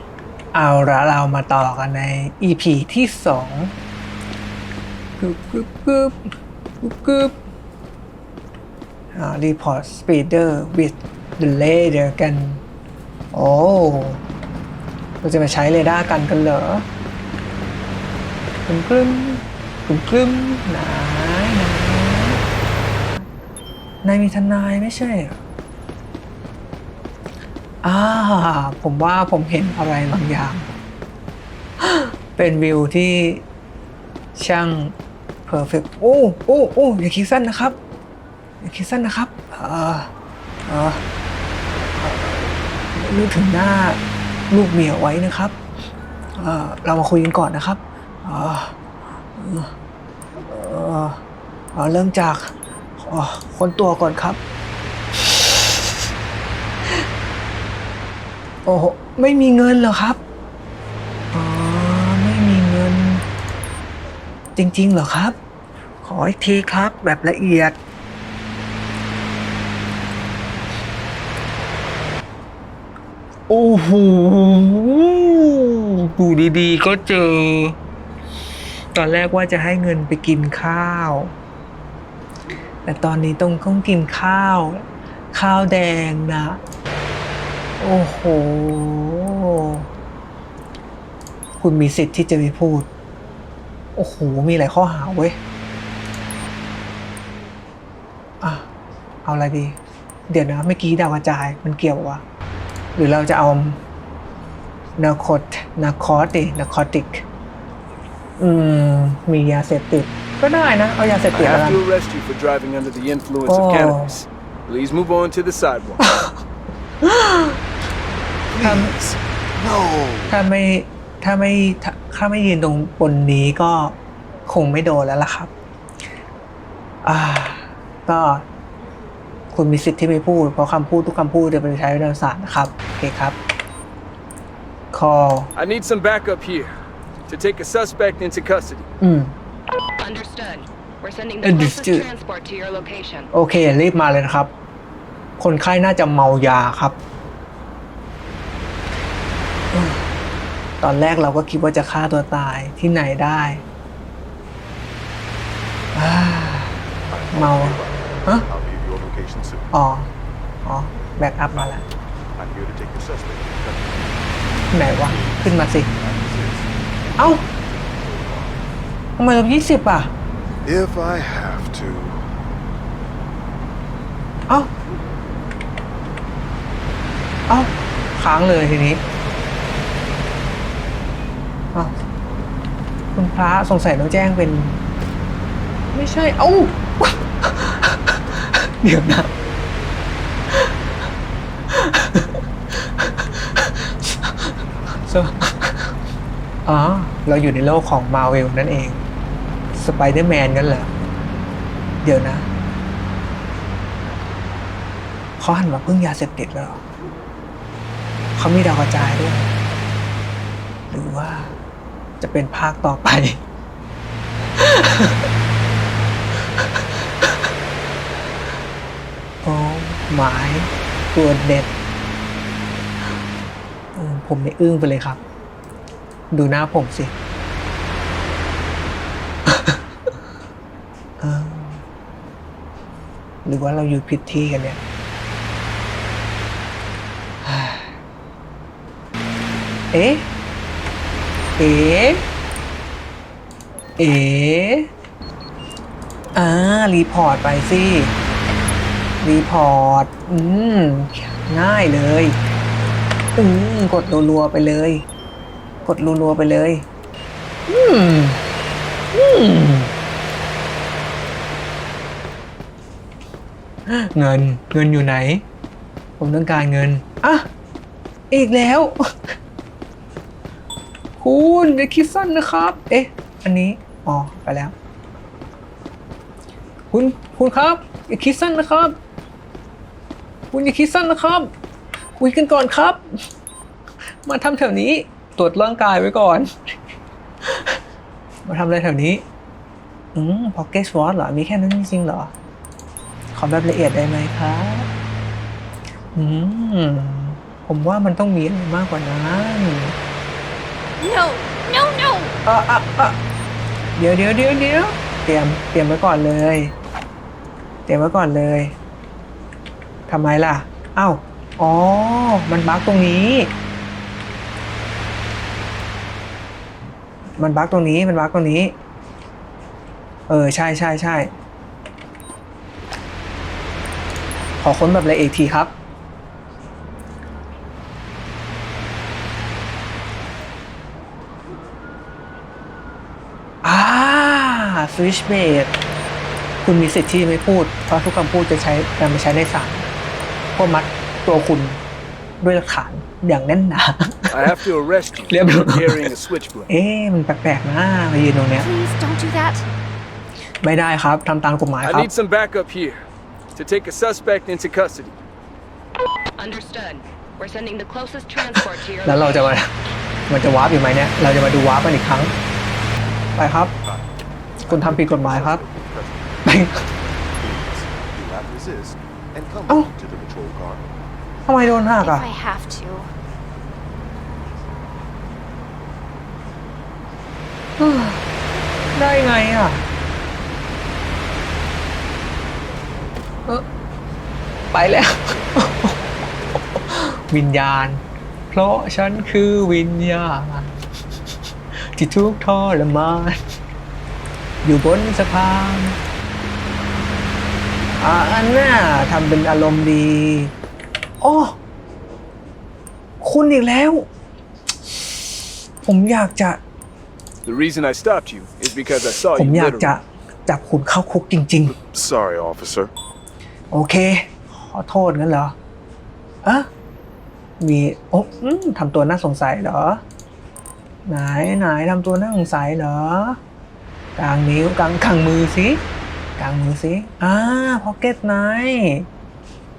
เอาละเรามาต่อกันใน EP ที่สองกึบกึบกึบกึบกึบอ่า report speeder with the laser กัน โอ้เราจะมาใช้เรดาร์กันกันเหรอกึมกึมกึมกึมนายนายนายมีทนายไม่ใช่เหรอ อ่าผมว่าผมเห็นอะไรบางอย่าง เป็นวิวที่ช่างเพอร์เฟกโอ้โอ้โอ้อย่าคิดสั้นนะครับ อย่าคิดสั้นนะครับเออเออนึกถึงหน้าลูกเมียไว้นะครับเออเรามาคุยกันก่อนนะครับเออเออเออเออเริ่มจากคนตัวก่อนครับ โอ้โหไม่มีเงินเหรอครับ อ๋อ ไม่มีเงิน จริงๆเหรอครับ ขออีกทีครับ แบบละเอียด โอ้โหดูดีๆ ก็เจอ ตอนแรกว่าจะให้เงินไปกินข้าว แต่ตอนนี้ต้องต้องกินข้าว ข้าวแดงนะ โอ้โห คุณมีสิทธิ์ที่จะไม่พูด โอ้โห มีหลายข้อหาเว้ย อะ เอาอะไรดี เดี๋ยวนะเมื่อกี้ดาวกระจายมันเกี่ยววะ หรือเราจะเอานาคอตนาคอตินาคอติก อืม มียาเสพติด ก็ได้นะ เอายาเสพ I ติดแล้วกั have น to arrest you for driving under the influence Oh. of cannabis. Please move on to the sidewalk. ถ้า Please. No. ถ้าไม่ถ้าไม่ถ้าถ้าไม่ยืนตรงบนนี้ก็คงไม่โดนแล้วล่ะครับ อ่า ก็คุณมีสิทธิ์ที่ไม่พูด เพราะคำพูดทุกคำพูดจะเป็นใช้วิทยาศาสตร์นะครับ โอเคครับ call I need some backup here to take a suspect into custody. อืม Understood. We're sending the Understood. closest transport to your location. โอเค รีบมาเลยนะครับ คนไข้น่าจะเมายาครับ ตอนแรกเราก็คิดว่าจะฆ่าตัวตายที่ไหนได้อ่าเมาฮะ I'll give your location soon. อ๋อ อ๋อ แบ็กอัพมาแล้ว I'm here to take the suspect. ไหนวะ ขึ้นมาสิ เอ้าทำไมเรายี่สิบอะ If I have to. เอ้า เอ้า ค้างเลยทีนี้เอ้าคุณพระสงสัยต้องแจ้งเป็น ไม่ใช่ เอ้า เดี๋ยวนะอ๋อ เราอยู่ในโลกของมาเวลนั่นเอง สไปเดอร์แมนกันเหรอ เดี๋ยวนะเขาหันมาพึ่งยาเสพติดแล้วเหรอเขามีดาวกระจายด้วย หรือว่า จะเป็นภาคต่อไป โอ้หมายตัวเด็ดอืมผมไม่อึ้งไปเลยครับ ดูหน้าผมสิ หรือว่าเราอยู่ผิดที่กันเนี่ยเอ๊ะ เอ๊ะเอ๊ะอ่า รีพอร์ตไปสิ รีพอร์ต อืม ง่ายเลย อืม กดรัวๆไปเลย กดรัวๆไปเลย อืม อืม เงิน เงินอยู่ไหน ผมต้องการเงิน อะ อีกแล้ว คุณอย่าคิดสั้นนะครับ เอ๊ะ อันนี้ อ๋อ ไปแล้ว คุณ คุณครับ อย่าคิดสั้นนะครับ คุณอย่าคิดสั้นนะครับ คุยกันก่อนครับ มาทำแถวนี้ ตรวจร่างกายไว้ก่อน มาทำอะไรแถวนี้ อืมพ็อกเก็ตวอตเหรอ มีแค่นั้นจริงๆเหรอ ขอแบบละเอียดได้ไหมครับ อืม ผมว่ามันต้องมีอะไรมากกว่านั้น No, no, no! อะอ่อเดี๋ยวเดี๋ยวเดี๋ยวเดี๋ยวเตรียมเตรียมไว้ก่อนเลย เตรียมไว้ก่อนเลยทำไมล่ะอ้าวอ๋อ มันบั๊กตรงนี้ มันบั๊กตรงนี้มันบั๊กตรงนี้ เออใช่ใช่ใช่ขอค้นแบบละเอียดทีครับ อ่า สวิชเบดคุณมีสิทธิ์ที่จะไม่พูด เพราะทุกคำพูดจะใช้นำไปใช้ในศาลเพื่อมัดตัวคุณด้วยหลักฐานอย่างแน่นหนา I have to arrest you Yeah, for bro. carrying a switchblade. เอ๊ะมันแปลกๆนะมายืนตรงเนี้ย Please don't do that. ไม่ได้ครับทำตามกฎหมายค I รับ need some backup here to take a suspect into custody. Understood. We're sending the closest transport to your แล้วเราจะมา location. มันจะวาร์ปอยู่ไหมเนี่ย เราจะมาดูวาร์ปกันอีกครั้ง ไปครับ คุณทำผิดกฎหมายครับไป Please, do not resist and come Oh. with me to the patrol car. ทำไมโดนหัก If อะ I have to. ได้ไงอะ เออไปแล้ว วิญญาณ เพราะฉันคือวิญญาณ ที่ทุกข์ทรมาน อยู่บนสะพานอ่าอันน่ะทำเป็นอารมณ์ดีโอ้คุณอีกแล้ว ผมอยากจะ The reason I stopped you is because I saw ผ you มอยากจะ literally. จับคุณเข้าคุกจริง Sorry, officer. ๆ โอเค ขอโทษงั้นเหรออะมีโอ้อืมทำตัวน่าสงสัยเหรอ ไหนไหนทำตัวน่าสงสัยเหรอ กลางนิ้วกลางกลางมือสิกลางมือสิอ่าพ็อกเก็ตไน